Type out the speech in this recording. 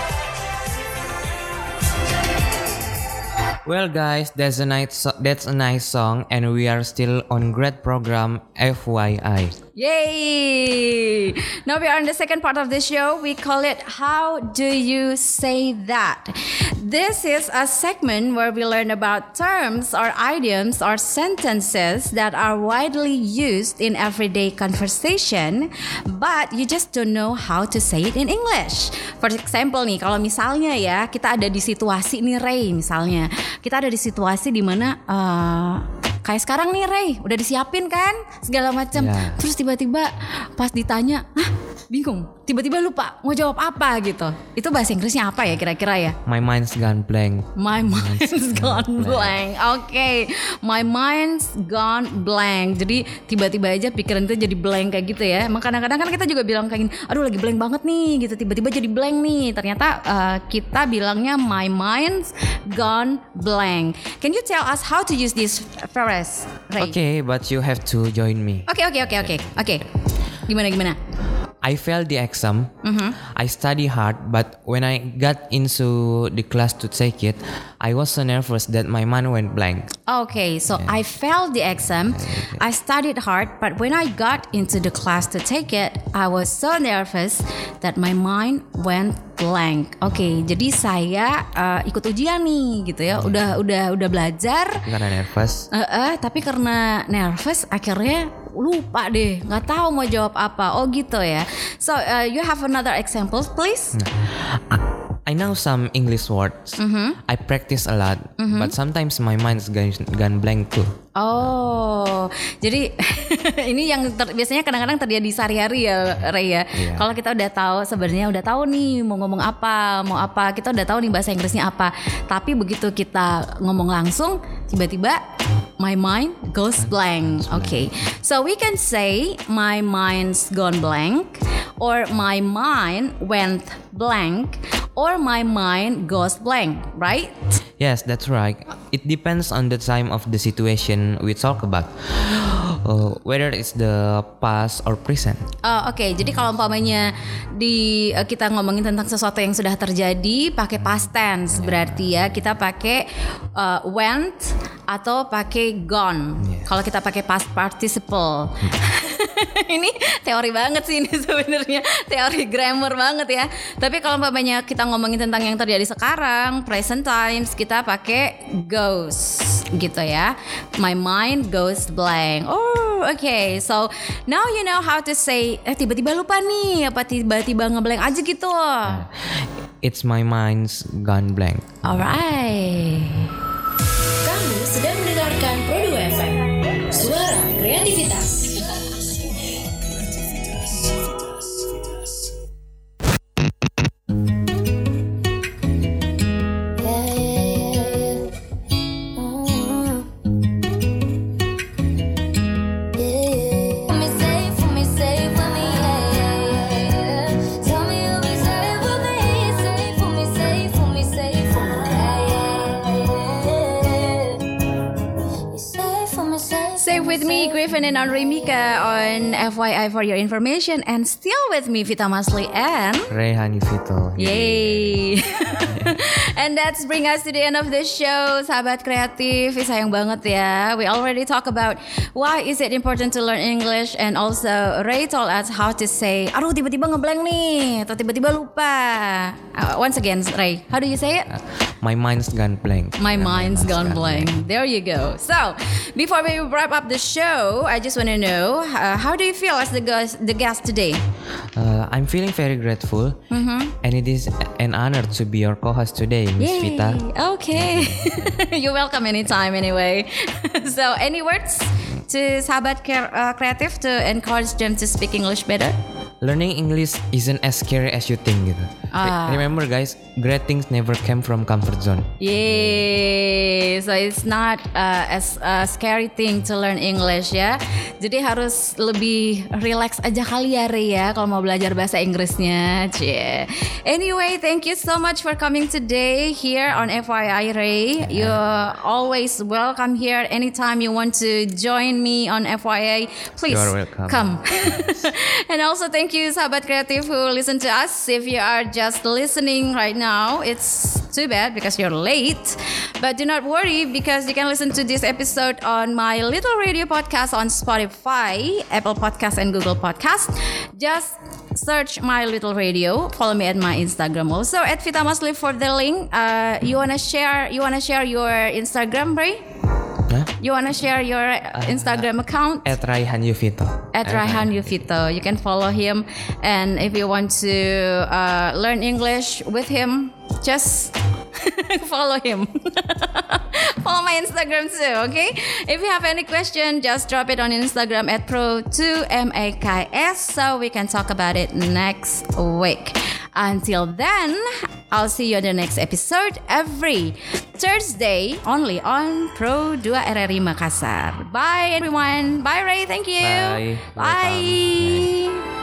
Well guys that's a nice so- that's a nice song and we are still on grad program FYI Yay! Now we are in the second part of the show. We call it How Do You Say That? This is a segment where we learn about terms or idioms or sentences that are widely used in everyday conversation, but you just don't know how to say it in English. For example nih, kalau misalnya ya kita ada di situasi nih Ray misalnya, kita ada di situasi di mana eh, kayak sekarang nih Ray udah disiapin kan segala macam Ya. terus tiba-tiba pas ditanya hah bingung tiba-tiba lupa mau jawab apa gitu itu bahasa Inggrisnya apa ya kira-kira ya My mind's gone blank My mind's gone blank. Oke, my mind's gone blank. Jadi tiba-tiba aja pikiran itu jadi blank kayak gitu ya. Emang kadang-kadang kan kita juga bilang kayak gini, aduh lagi blank banget nih gitu. Tiba-tiba jadi blank nih. Ternyata uh, kita bilangnya my mind's gone blank. Can you tell us how to use this phrase? Ray? Okay but you have to join me Oke, oke, oke, oke. Oke. Gimana gimana? I failed the exam. Mm-hmm. I study hard, but when I got into the class to take it, I was so nervous that my mind went blank. Okay, so I failed the exam. I studied hard, but when I got into the class to take it, I was so nervous that my mind went blank. Oke, jadi saya uh, ikut ujian nih, gitu ya. Udah udah udah belajar, Karena nervous. eh, eh, tapi karena nervous akhirnya lupa deh, nggak tahu mau jawab apa. Oh gitu ya. So uh, you have another example, please? I know some English words. Mm-hmm. I practice a lot, but sometimes my mind's gone, gone blank too. Oh, jadi ini yang ter- biasanya kadang-kadang terjadi sehari-hari ya, Ray ya. Iya. Kalau kita udah tahu sebenarnya udah tahu nih mau ngomong apa, mau apa, kita udah tahu nih bahasa Inggrisnya apa. Tapi begitu kita ngomong langsung, tiba-tiba my mind goes blank. Okay, so we can say my mind's gone blank, or my mind went blank, or my mind goes blank, right? Yes, that's right. It depends on the time of the situation we talk about, Uh, whether it's the past or present. Oh, Oke, jadi kalau umpamanya di eh, kita ngomongin tentang sesuatu yang sudah terjadi pakai past tense berarti ya kita pakai eh, went atau pakai gone. Yes. Kalau kita pakai past participle. ini teori banget sih ini sebenarnya teori grammar banget ya. Tapi kalau umpamanya kita ngomongin tentang yang terjadi sekarang, present times kita pakai goes gitu ya. My mind goes blank. Oh, oke. So now you know how to say eh tiba-tiba lupa nih apa tiba-tiba ngeblank aja gitu. It's my mind's gone blank. Alright. Sedang mendengarkan Pro 2 FM. Suara kreativitas. Me, Griffin and Andre Mika on FYI for your information and still with me Vita Masli and Rehan Vito. Yay! And that's bring us to the end of the show, sahabat kreatif. Sayang banget ya. We already talk about why is it important to learn English and also Ray told us how to say, aduh tiba-tiba ngeblank nih, atau tiba-tiba lupa. Uh, once again, Ray, how do you say it? My mind's gone blank. My mind's gone blank. blank. There you go. So, before we wrap up the show, I just want to know uh, how do you feel as the guest, the guest today? Uh, I'm feeling very grateful, Mm-hmm. and it is an honor to be your co-host today, Miss. Vita. Okay. You're welcome anytime anyway. so, any words to sahabat uh, kreatif to encourage them to speak English better? Learning English isn't as scary as you think. Gitu. Ah. Remember, guys, great things never came from comfort zone. Yay. So it's not uh, as a scary thing to learn English ya. Jadi harus lebih relax aja kali ya Ray ya kalau mau belajar bahasa Inggrisnya. Cie. Anyway, thank you so much for coming today here on FYI Ray. You're always welcome here anytime you want to join me on FYI. Please come. and also thank you sahabat kreatif who listen to us. If you are just listening right now, it's too bad because you're late. But do not worry because you can listen to this episode on my Little Radio podcast on Spotify, Apple Podcast and Google Podcast. Just search my little radio. Follow me at my Instagram also at Vita Masli for the link. Uh, you wanna share? You wanna share your Instagram, Ray? Huh? You wanna share your Instagram account? At Raihan Yuvito. at Raihan Yufito. You can follow him, and if you want to uh, learn English with him, just follow him. follow my Instagram too, okay? If you have any question, just drop it on Instagram at pro2maks so we can talk about it next week. Until then, I'll see you on the next episode every Thursday only on Pro 2 RRI Makassar. Bye everyone. Bye Ray, thank you. Bye. Bye.